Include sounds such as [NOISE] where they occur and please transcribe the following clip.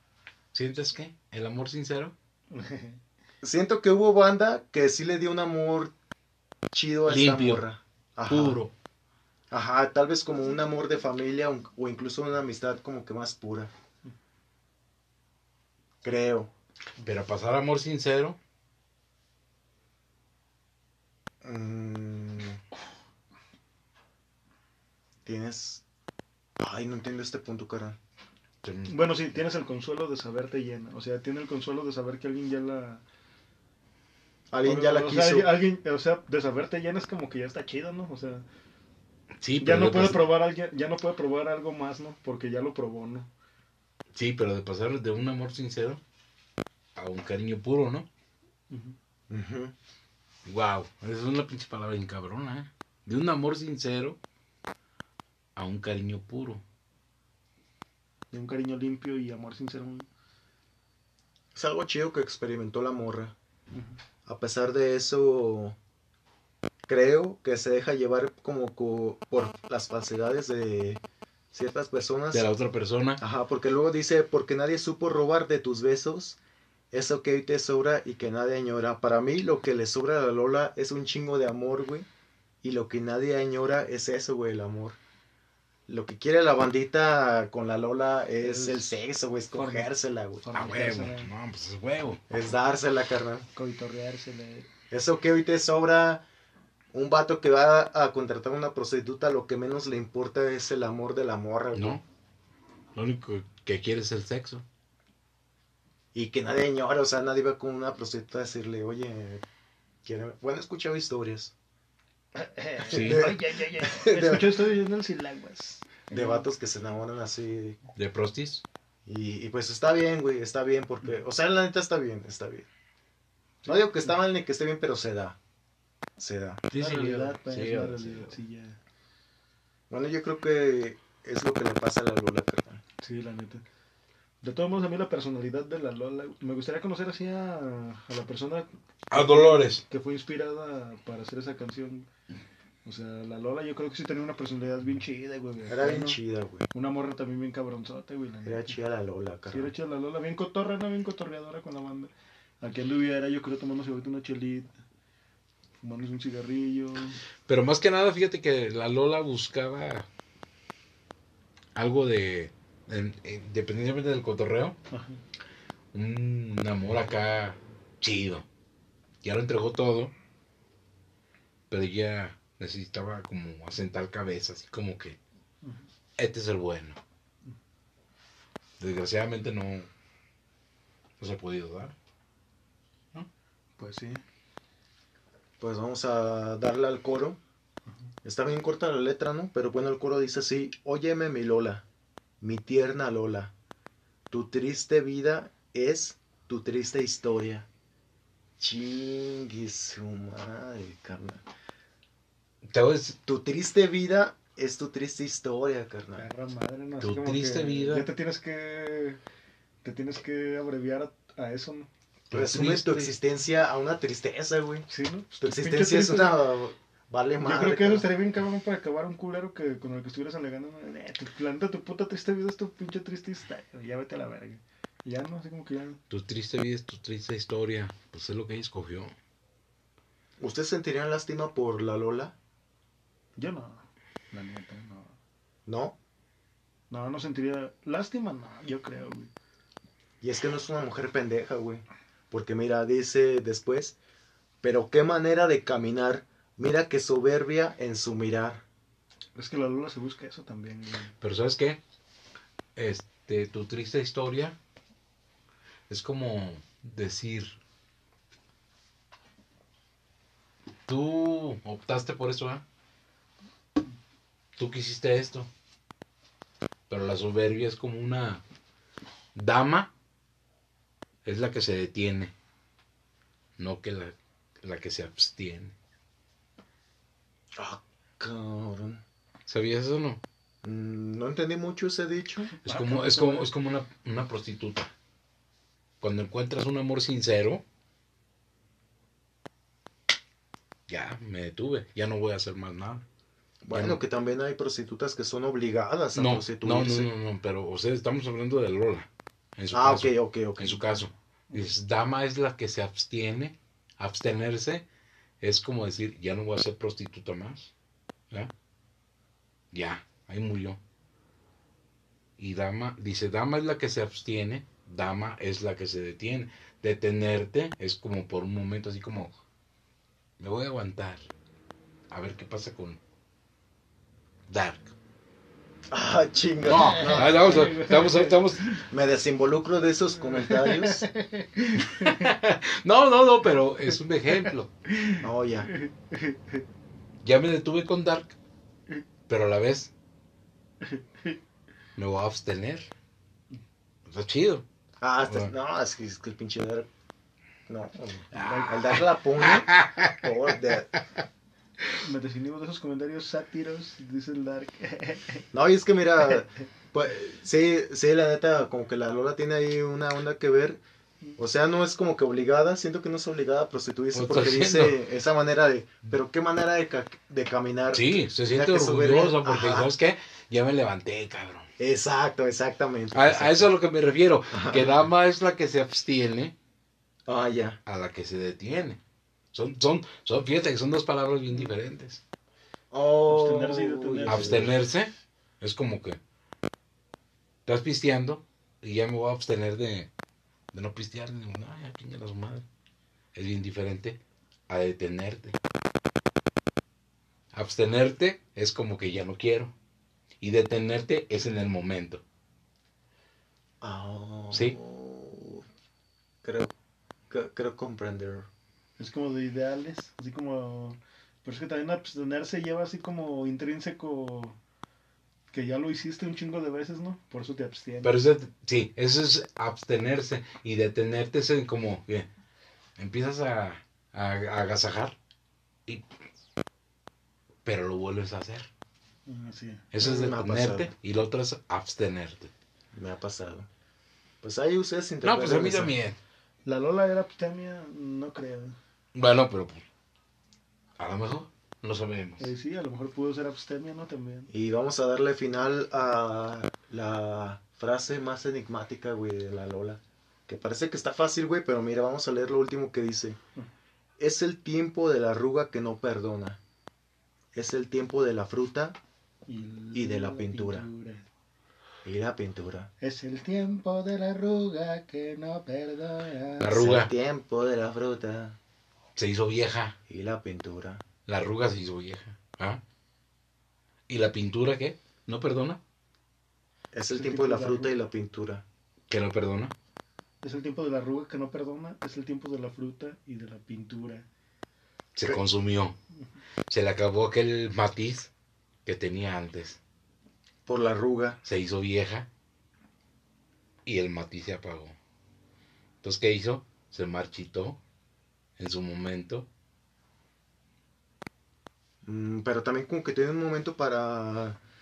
¿Sientes qué? ¿El amor sincero? Siento que hubo banda que sí le dio un amor chido a Limpio. esta morra. Ajá. Puro. Ajá, tal vez como un amor de familia un- o incluso una amistad como que más pura. Creo. Pero pasar amor sincero, Mm. Tienes... Ay, no entiendo este punto, cara. te- Bueno, sí, tienes el consuelo de saberte llena, o sea, tiene el consuelo de saber que alguien ya la... Alguien ya la o quiso. sea, alguien, o sea, de saberte llena es como que ya está chido, ¿no? O sea... sí, ya pero no de puede pas- probar alguien, ya no puede probar algo más, ¿no? Porque ya lo probó, ¿no? Sí, pero de pasar de un amor sincero a un cariño puro, ¿no? Ujú. Wow, esa es una pinche palabra bien cabrona, ¿eh? De un amor sincero a un cariño puro. de un cariño limpio y amor sincero. Es algo chido que experimentó la morra. Ujú. A pesar de eso, creo que se deja llevar como co- por las falsedades de ciertas personas. de la otra persona. Ajá, porque luego dice, porque nadie supo robar de tus besos, eso que hoy te sobra y que nadie añora. Para mí lo que le sobra a la Lola es un chingo de amor, güey. Y lo que nadie añora es eso, güey, el amor. Lo que quiere la bandita con la Lola es, Es- el sexo, güey, es Forma- cogérsela, güey. forma- Ah, huevo. No, pues es huevo. Es dársela, carnal. Coitorreársele. Eso que hoy te sobra un vato que va a contratar a una prostituta, lo que menos le importa es el amor de la morra, güey. No. Lo único que quiere es el sexo. y que nadie añora, o sea, nadie va con una prostituta a decirle, oye, quiero... bueno, he escuchado historias Sí. Ay, ay, ay, [LAUGHS] ay. Escuché, estoy viviendo en Silaguas. de vatos que se enamoran así, De prostis. y, y pues está bien, güey, está bien, porque, o sea, la neta está bien, está bien. No digo que está mal ni que esté bien, pero se da, se da. Sí, sí, realidad, sí, pues, sí, es la sí. realidad. Sí, ya. Bueno, yo creo que es lo que le pasa a la Lola, carnal. Sí, la neta. De todos modos, a mí la personalidad de la Lola, me gustaría conocer así a, a la persona A Dolores. que fue inspirada para hacer esa canción. O sea, la Lola yo creo que sí tenía una personalidad bien chida, güey. Era bien Bueno, chida, güey, Una morra también bien cabronzota, güey. la era neta. chida la Lola, Sí, era carnal. chida la Lola, bien cotorra, ¿no? Bien cotorreadora con la banda. Aquí anduviera, yo creo, tomándose ahorita una chelita, fumándose un cigarrillo. Pero más que nada, fíjate que la Lola buscaba algo de. en- en- Independientemente del cotorreo, Ajá. un amor acá chido. Ya lo entregó todo. Pero ella necesitaba como asentar cabeza, así como que Ujú. este es el bueno. Desgraciadamente no, no se ha podido dar. Pues sí. Pues vamos a darle al coro. Está bien corta la letra, ¿no? Pero bueno, el coro dice así, óyeme mi Lola, mi tierna Lola, tu triste vida es tu triste historia. Chingue su madre, carnal. Te voy a decir- Tu triste vida es tu triste historia, carnal. Perra madre, no, así Tu como triste que vida. Ya te tienes que. Te tienes que abreviar a, a eso, ¿no? tu Resume tu triste- existencia a una tristeza, güey. Sí, ¿no? Tu Pinche existencia es triste. una... Vale Yo madre. creo que eso carnal. estaría bien cabrón para acabar un culero que con el que estuvieras alegando. ¿no? Eh, tu planta, tu puta triste vida es tu pinche triste historia. Ya vete a la verga. Y Ya no, así como que ya. Tu triste vida es tu triste historia. Pues es lo que ella escogió. ¿Ustedes sentirían lástima por la Lola? Yo no. La neta, no. ¿No? No, no sentiría. Lástima, no, yo creo, güey. Y es que no es una mujer pendeja, güey. Porque mira, dice después, pero qué manera de caminar. Mira qué soberbia en su mirar. Es que la Lola se busca eso también, güey. Pero ¿sabes qué? Este, tu triste historia es como decir, tú optaste por eso, ¿ah? Tú quisiste esto. Pero la soberbia es como una dama, es la que se detiene, no que la, la que se abstiene. Ah, cabrón. ¿Sabías eso o no? Mm, No entendí mucho ese dicho. Es Ah, como, cabrón, es como, cabrón. es como una, una prostituta. Cuando encuentras un amor sincero, ya me detuve, ya no voy a hacer más nada. Bueno, que también hay prostitutas que son obligadas a No, no, no, prostituirse. no, no, pero o sea, estamos hablando de Lola. En su Ah, caso, ok, ok, ok. En su caso. Dices, dama es la que se abstiene. Abstenerse es como decir, ya no voy a ser prostituta más. ¿Ya? Ya, ahí murió. Y dama, dice, dama es la que se abstiene, dama es la que se detiene. Detenerte es como por un momento, así como, me voy a aguantar. A ver qué pasa con Dark. Ah, chinga. No, ah, estamos, estamos, estamos- Me desinvolucro de esos [LAUGHS] comentarios. no, no, no, pero es un ejemplo. No, Oh, ya. Ya me detuve [LAUGHS] con Dark, pero a la vez me voy a abstener. Está chido. Ah, este- Bueno. no, es que, es que el pinche Dark. No, Ah. el Dark la pone. por de- Me definimos de esos comentarios sátiros, dice el Dark. No, y es que mira, Pues, sí, sí, la neta, como que la Lola tiene ahí una onda que ver. O sea, no es como que obligada, siento que no es obligada a prostituirse Pues, porque está dice haciendo. esa manera de, pero qué manera de, ca- de caminar. Sí, se Mira siente que soberbia. orgulloso porque, Ajá. ¿sabes qué? Ya me levanté, cabrón. Exacto, exactamente. A, a eso es lo que me refiero, que dama es la que se abstiene Ah, ya. a la que se detiene. Son, son, son, fíjate que son dos palabras bien diferentes. Oh, Abstenerse y detenerse. ya. Abstenerse es como que estás pisteando y ya me voy a abstener de, de no pistear. Y digo, "Ay, a chingar a su madre". Es bien diferente a detenerte. Abstenerte es como que ya no quiero. Y detenerte es en el momento. Ah, Sí. Creo, cre- creo comprender. Es como de ideales, así como... Pero es que también abstenerse lleva así como intrínseco que ya lo hiciste un chingo de veces, ¿no? Por eso te abstienes. Pero eso, sí, eso es abstenerse y detenerte es en como que empiezas a, a- a agasajar y pero lo vuelves a hacer. Ah, sí. Eso es Me ha detenerte pasado. y lo otro es abstenerte. Me ha pasado. Pues ahí ustedes No, pues a interpretan mí esa- también. La Lola era abstemia, no creo. Bueno, pero pues, a lo mejor no sabemos. Eh, sí, a lo mejor pudo ser abstemia, ¿no? También. Y vamos a darle final a la frase más enigmática, güey, de la Lola. Que parece que está fácil, güey, pero mira, vamos a leer lo último que dice. Es el tiempo de la arruga que no perdona. Es el tiempo de la fruta Y, Y de la pintura. y la pintura. Es el tiempo de la arruga que no perdona. La arruga. Es el tiempo de la fruta Se hizo vieja. y la pintura. La arruga se hizo vieja. ¿Ah? ¿Y la pintura qué? ¿No perdona? Es el tiempo de la fruta y la pintura. ¿Que no perdona? Es el tiempo de la arruga que no perdona. Es el tiempo de la fruta y de la pintura. se ¿Qué? consumió. Se le acabó aquel matiz que tenía antes. Por la arruga. Se hizo vieja y el matiz se apagó. Entonces, ¿qué hizo? Se marchitó en su momento. Mm, pero también como que tiene un momento para